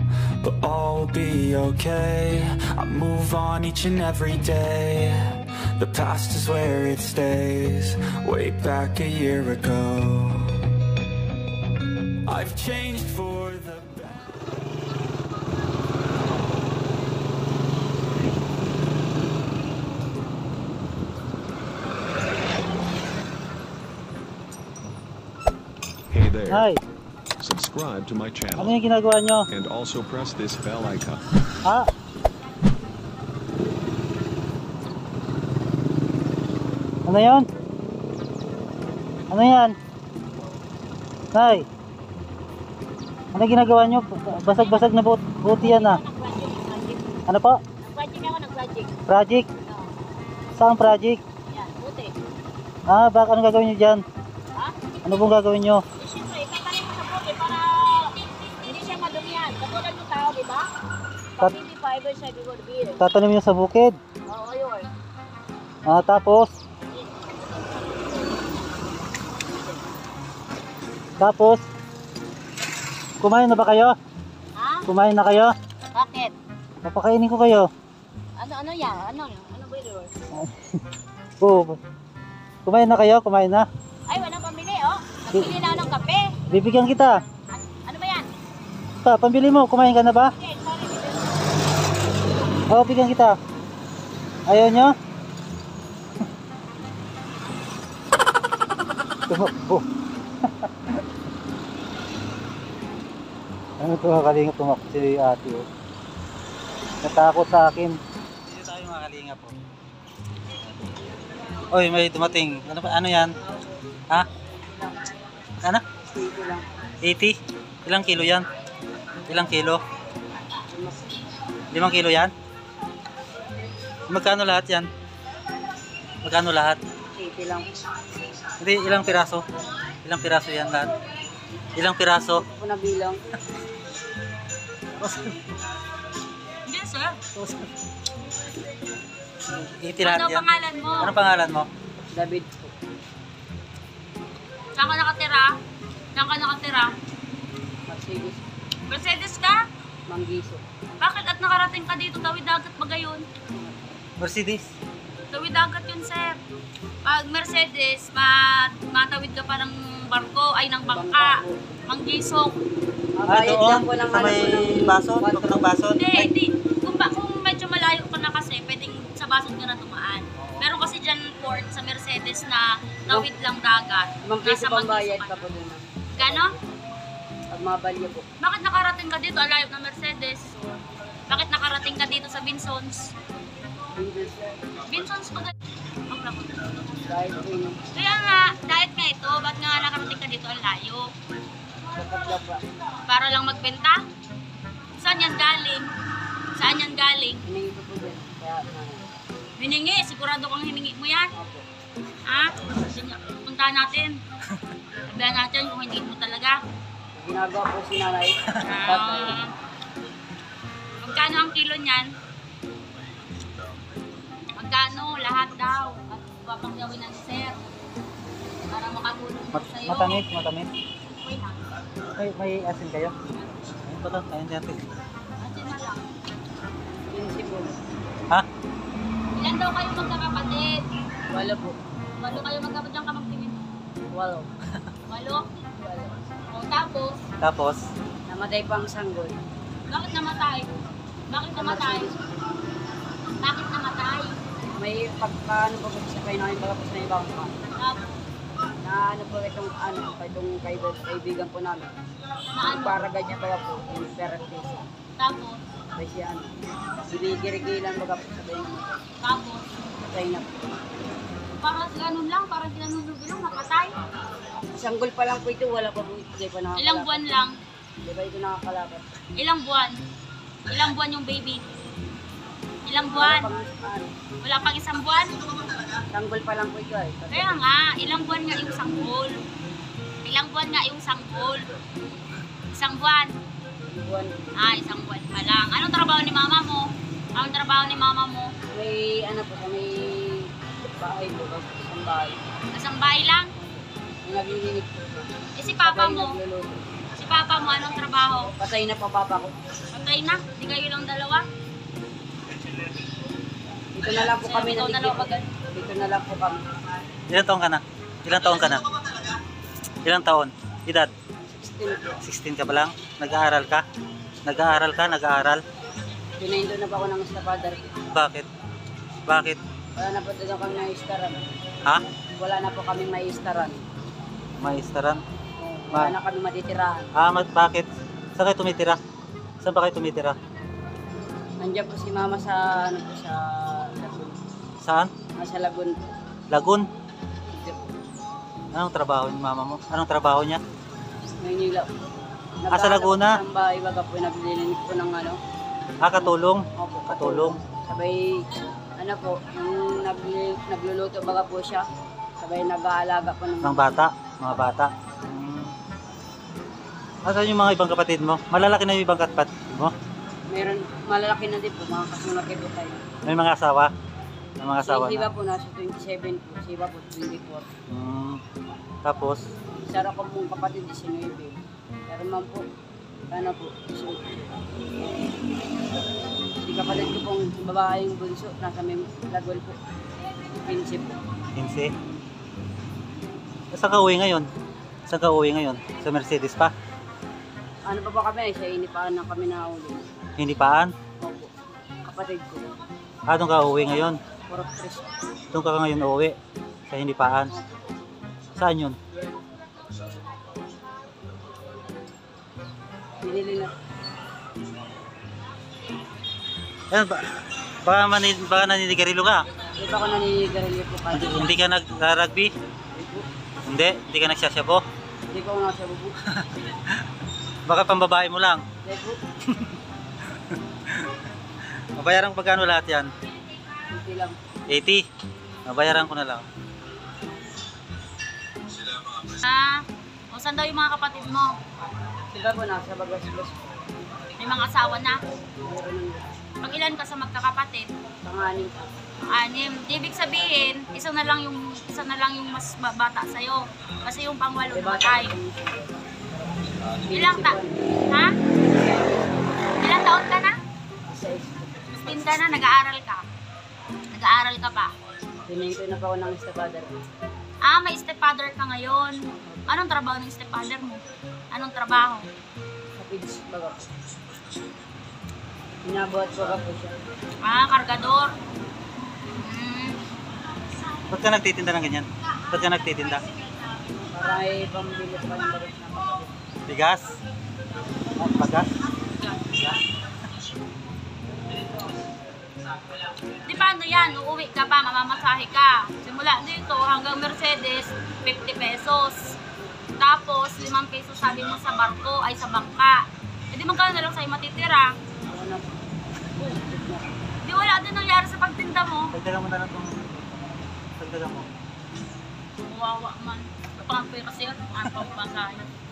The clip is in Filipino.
But all will be okay. I move on each and every day. The past is where it stays, way back a year ago. I've changed there. Hi, Subscribe to my ano channel yung ginagawa nyo? and also press this bell icon. Ha? Ano yan? Ano yan? Nay, ano ginagawa nyo? Basag-basag na but buti yan ah. Ano po? Project ako nag-project. Project? Saan project? Yan, buti. Ah, baka ano gagawin nyo dyan? Ha? Ano pong gagawin nyo? Hindi fiber di ko beer. Tatanim nyo sa bukid. Oo, yun. Ah, tapos? Tapos? Kumain na ba kayo? Ha? Kumain na kayo? Bakit? Papakainin ko kayo. Ano, ano yan? Ano? Ano ba yun? Oo. Kumain na kayo? Kumain na? Ay, walang pambili, oh. Nagbili na ako ng kape. Bibigyan kita. An- ano ba yan? Pa, pambili mo. Kumain ka na ba? Okay, Oo, bigyan kita. Ayaw nyo? Tumakbo. ano ito mga tumakbo si ate oh. Natakot sa akin. Dito tayo mga kalingap po. Oy, may dumating. Ano? Ano yan? Ha? Ano? 80? Ilang kilo yan? Ilang kilo? Limang kilo yan? Magkano lahat yan? Magkano lahat? 80 lang. Hindi, ilang piraso? Ilang piraso yan lahat? Ilang piraso? Ako na bilang. Hindi, sir. 80 lahat Ano yan. pangalan mo? Anong pangalan mo? David po. Saan ka nakatira? Saan ka nakatira? Mercedes Mercedes ka? Manggiso. Bakit at nakarating ka dito? Tawid dagat ba gayon? Mercedes. Tawid dagat yun, sir. Pag Mercedes, ma matawid ka pa ng barko, ay ng bangka. Manggisok. Ah, Mabayad doon? lang po lang Sa may baso? Ito ka ng baso? Hindi, hindi. Kung, ba, kung medyo malayo ka na kasi, pwedeng sa basot ka na tumaan. Meron kasi dyan port sa Mercedes na tawid lang dagat. Limang piso Nasa pang bayad ka. po doon. Gano? Pag mabalya po. Bakit nakarating ka dito? Alayo ng Mercedes. Bakit nakarating ka dito sa Vinsons? Vinsons pa yung Kaya nga, dahil nga ito, ba't nga nakarating ka dito ang layo? Para lang magbenta? Saan yan galing? Saan yan galing? Hiningi ko po doon. Kaya. Hiningi, sigurado kang hiningi mo yan. Opo. Ha? Punta natin. Sabihan natin kung hindi mo talaga. Ginagawa po si nanay. Ah, magkano ang kilo niyan? Magkano? Lahat daw. At papanggawin ng sir. Para makatulong Mat sa'yo. matamit, matamit. Okay na. May, may asin kayo? Ayun pa to, ayun dyan. Asin na lang. Pinsi po. Ha? Ilan daw kayo magkakapatid? Wala po. Walo kayo magkapatid ang kamagtingin. Walo. Walo? Walo. O tapos, Tapos, Namatay pa ang sanggol. bakit namatay? Bakit namatay? Bakit namatay? May pagkaano po po sa kayo namin baga po sa ibang pa. Tapos, Na ano po itong ano, itong kaibigan, kaibigan po namin. na ano? Para ganyan baga po, yung parent. Tapos, May siya ano. Sinigirigilan baga po sa kayo tapos, Patay na po. parang ganun lang, parang kinanunod lang, napatay. Sanggol pa lang po ito, wala pa po ito. Pa nakakalapat. Ilang buwan lang? Di ba ito nakakalapat? Ilang buwan? Ilang buwan yung baby? Ilang buwan? Wala pang, isang buwan? sanggol pa lang po ito eh. Kaya nga, ilang buwan nga yung sanggol? Ilang buwan nga yung sanggol? Isang buwan? Buwan, Ah, isang buwan pa lang. Anong trabaho ni mama mo? Anong trabaho ni mama mo? may ano po, may bahay po, isang bahay. Kasang bahay lang. Naglilinig po. Eh si papa mo, si papa mo anong trabaho? Patay na pa papa ko. Patay na, di kayo lang dalawa. Dito na lang po kami ba? Dito na lang po kami. Ilang taon ka na? Ilang taon ka na? Ilang taon? Edad? 16 po. 16 ka pa lang? Nag-aaral ka? Nag-aaral ka? Nag-aaral? Pinaindo na pa ako ng estafadar. Bakit? Bakit? Wala na po doon kami may istaran. Ha? Wala na po kami may istaran. Maistaran? Wala Ma- na kami matitirahan. Ah, mat- bakit? Saan kayo tumitira? Saan ba kayo tumitira? Nandiyan po si mama sa, ano po, sa. Saan? Nasa Lagun. Lagun? Anong trabaho ni mama mo? Anong trabaho niya? Maynila po. Ah, sa Laguna? Ang bahay, baga po, naglilinig po ng ano. Ah, katulong? Opo, Katulong? Sabay, ano po, yung nagli, nagluluto baga po siya. Sabay nag-aalaga po ng Ng bata? Mga bata? Hmm. Asan yung mga ibang kapatid mo? Malalaki na yung ibang kapatid mo? Meron, malalaki na din po, mga kasunaki po tayo. May mga asawa? May mga asawa Si Iba na? po nasa 27 po, si Iba po 24. Hmm. Tapos, Isa ko pong kapatid, 19. Pero man po, ano po, so, si kapatid ko pong babaeng bunso, nasa may lagol po. 15 po. 15. Saan ka uwi ngayon? Saan ka uwi ngayon? Sa Mercedes pa? Ano pa ba kami? Sa inipaan na kami na uli. Hindi paan? Opo. Kapatid ko. Ah, doon ka uwi ngayon? Purok Chris. Doon ka ngayon uwi? Sa hindi paan? Saan yun? Binili na. Yan ba? Baka, mani, baka naninigarilo ka? Di ba ako naninigarilyo po Hindi, kaya? hindi ka nag-rugby? Hindi po. Hindi? Hindi ka nagsasyabo? Hindi ko nasa bubo. Baka pambabae mo lang? Hindi po. Mabayaran pagkano lahat yan? Hindi lang. 80? Mabayaran ko na lang. Ah, o saan daw yung mga kapatid mo? Sila po nasa bagas-bas. May mga asawa na. Pag ilan ka sa magkakapatid? panganin ka. Anim. Di ibig sabihin, isa na lang yung isa na lang yung mas ba- bata sa Kasi yung pangwalo ba? namatay. Ilang ta? Ha? Ilang taon ka na? Isa isa. 16 ka na, nag-aaral ka. Nag-aaral ka pa. Pinento na pa ako ng estafadar. Ah, may stepfather ka ngayon. Anong trabaho ng stepfather mo? Anong trabaho? Sa pids baga. Inabuhat ko po siya. Ah, kargador. Hmm. Ba't ka nagtitinda ng ganyan? Ba't ka nagtitinda? Para ay pambili pa ng bagas na. Bigas? Bagas? Di paano yan? Uuwi ka pa, mamamasahe ka. Simula dito hanggang Mercedes, 50 pesos. Tapos, 5 pesos sabi mo sa barko ay sa bangka. E di magkano na lang sa'yo matitira? Na po. Di wala din nangyari sa pagtinda mo. Dagdagan mo na lang itong... Dagdagan mo. Wawa man. Napangapay kasi yun. Ano pa masahe?